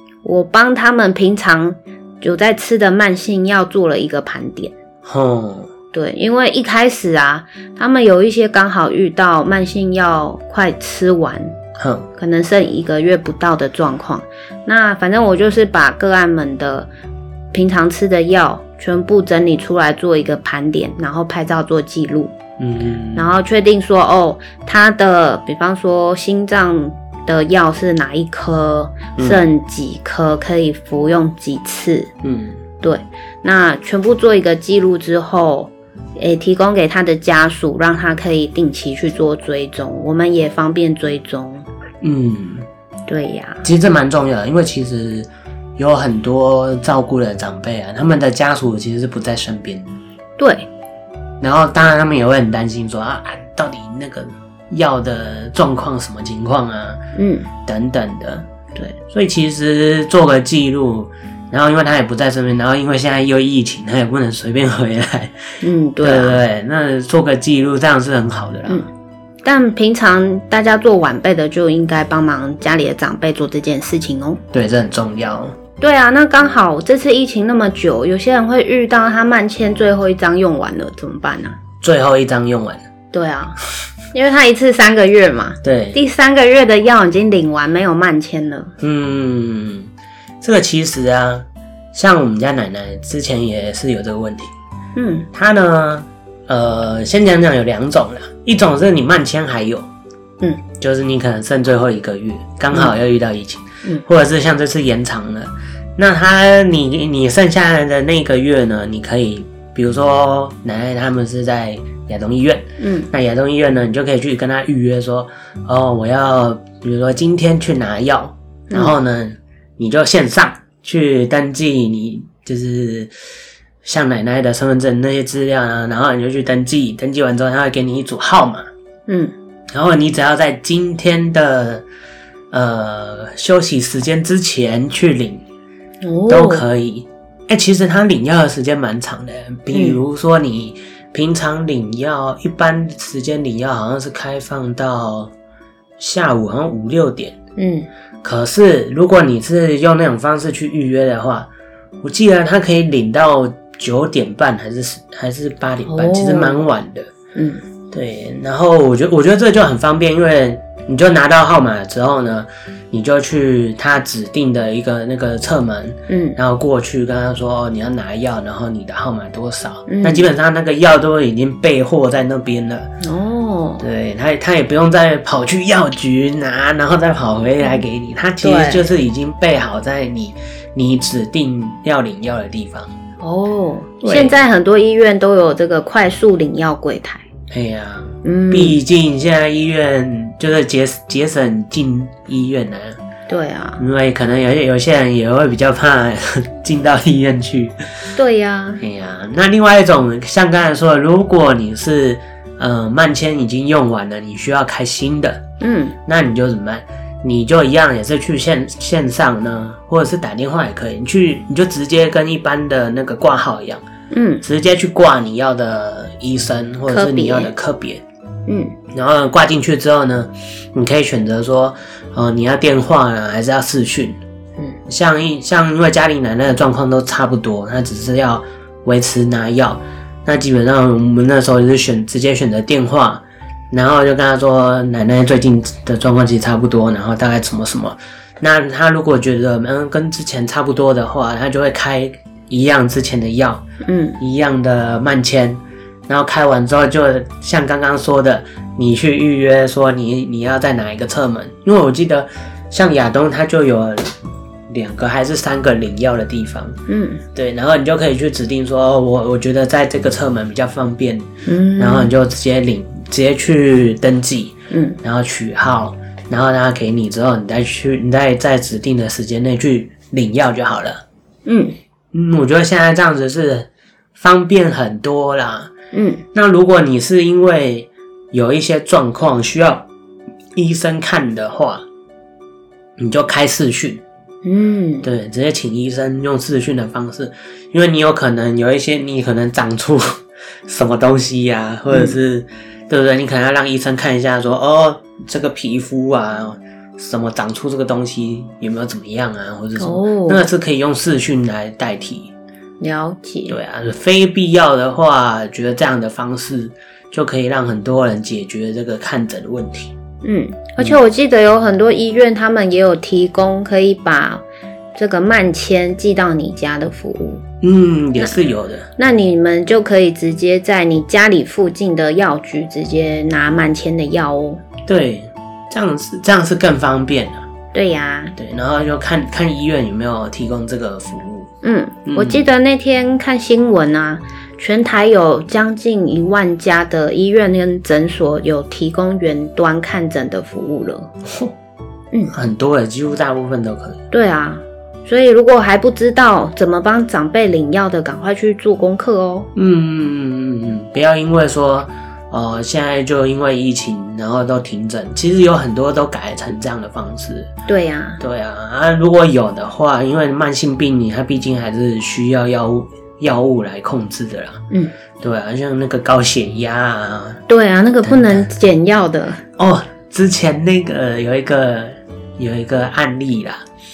我帮他们平常有在吃的慢性药做了一个盘点。哼，对，因为一开始啊，他们有一些刚好遇到慢性药快吃完，哼，可能剩一个月不到的状况。那反正我就是把个案们的平常吃的药全部整理出来做一个盘点，然后拍照做记录，嗯，然后确定说哦，他的比方说心脏的药是哪一颗，嗯剩几颗可以服用几次，嗯对，那全部做一个记录之后，诶，提供给他的家属，让他可以定期去做追踪，我们也方便追踪。嗯。对呀、其实这蛮重要的，因为其实有很多照顾的长辈啊，他们的家属其实是不在身边，对然后当然他们也会很担心说啊啊，到底那个药的状况什么情况啊，嗯，等等的，对，所以其实做个记录。然后因为他也不在身边，然后因为现在又疫情，他也不能随便回来，嗯，对对啊、对对，那做个记录这样是很好的啦。嗯但平常大家做晚辈的就应该帮忙家里的长辈做这件事情哦。对，这很重要。对啊，那刚好这次疫情那么久，有些人会遇到他慢签最后一张用完了，怎么办呢、最后一张用完了，对 啊，因为他一次三个月嘛，对，第三个月的药已经领完，没有慢签了。嗯，这个其实啊，像我们家奶奶之前也是有这个问题。嗯，她呢，呃，先讲讲有两种啦，一种是你慢签还有，嗯，就是你可能剩最后一个月，刚好又遇到疫情，嗯或者是像这次延长了，那她你你剩下来的那个月呢，你可以，比如说奶奶他们是在亚东医院，嗯那亚东医院呢，你就可以去跟他预约说，哦，我要比如说今天去拿药，然后呢，你就线上去登记你就是像奶奶的身份证那些资料呢，然后你就去登记，登记完之后他会给你一组号码，嗯然后你只要在今天的呃休息时间之前去领哦都可以。哎、其实他领药的时间蛮长的，嗯比如说你平常领药，一般时间领药好像是开放到下午，好像五六点。嗯可是如果你是用那种方式去预约的话，我记得他可以领到九点半还是10还是八点半，哦其实蛮晚的。嗯对，然后我觉得我觉得这就很方便，因为你就拿到号码之后呢，你就去他指定的一个那个侧门，嗯然后过去跟他说、哦、你要拿药，然后你的号码多少，嗯那基本上那个药都已经备货在那边了，哦，对他也他也不用再跑去药局拿，然后再跑回来给你，他其实对就是已经备好在你你指定要领药的地方。哦，对现在很多医院都有这个快速领药柜台。哎呀，嗯，毕竟现在医院就是节节省进医院呢、啊，对啊，因为可能有些有些人也会比较怕进到医院去。对呀、哎呀，那另外一种，像刚才说的，如果你是呃慢签已经用完了，你需要开新的，嗯那你就怎么办？你就一样也是去线线上呢，或者是打电话也可以，你去你就直接跟一般的那个挂号一样，嗯直接去挂你要的医生或者是你要的科别，嗯然后挂进去之后呢，你可以选择说，呃，你要电话呢，还是要视讯？嗯，像一像因为家里奶奶的状况都差不多，她只是要维持拿药，那基本上我们那时候就是选直接选择电话，然后就跟她说奶奶最近的状况其实差不多，然后大概什么什么。那她如果觉得嗯跟之前差不多的话，她就会开一样之前的药，嗯一样的慢签，然后开完之后，就像刚刚说的，你去预约说你你要在哪一个侧门，因为我记得像亚东他就有两个还是三个领药的地方，嗯对，然后你就可以去指定说，哦我我觉得在这个侧门比较方便，嗯，然后你就直接领直接去登记，嗯然后取号，然后让他给你之后，你再去你再在指定的时间内去领药就好了。嗯嗯，我觉得现在这样子是方便很多啦。嗯那如果你是因为有一些状况需要医生看的话，你就开视讯，嗯，对，直接请医生用视讯的方式，因为你有可能有一些你可能长出 什么东西呀、或者是、对不对？你可能要让医生看一下说，哦，这个皮肤啊。什么长出这个东西有没有怎么样啊，或者什么哦那个是可以用视讯来代替。了解，对啊，非必要的话，觉得这样的方式就可以让很多人解决这个看诊的问题。嗯，而且我记得有很多医院他们也有提供可以把这个慢签寄到你家的服务。嗯，也是有的。那你们就可以直接在你家里附近的药局直接拿慢签的药哦。对，这样是这样是更方便的。对呀、对，然后就看看医院有没有提供这个服务。嗯，嗯我记得那天看新闻啊，全台有将近一万家的医院跟诊所有提供远端看诊的服务了。很多的，几乎大部分都可以。对啊，所以如果还不知道怎么帮长辈领药的，赶快去做功课哦。嗯嗯嗯嗯嗯，不要因为说，呃，现在就因为疫情，然后都停诊。其实有很多都改成这样的方式。对呀、对啊，啊，如果有的话，因为慢性病你它毕竟还是需要药物药物来控制的啦。嗯，对啊，像那个高血压啊，对啊，那个不能减药的。哦，之前那个呃有一个有一个案例啦，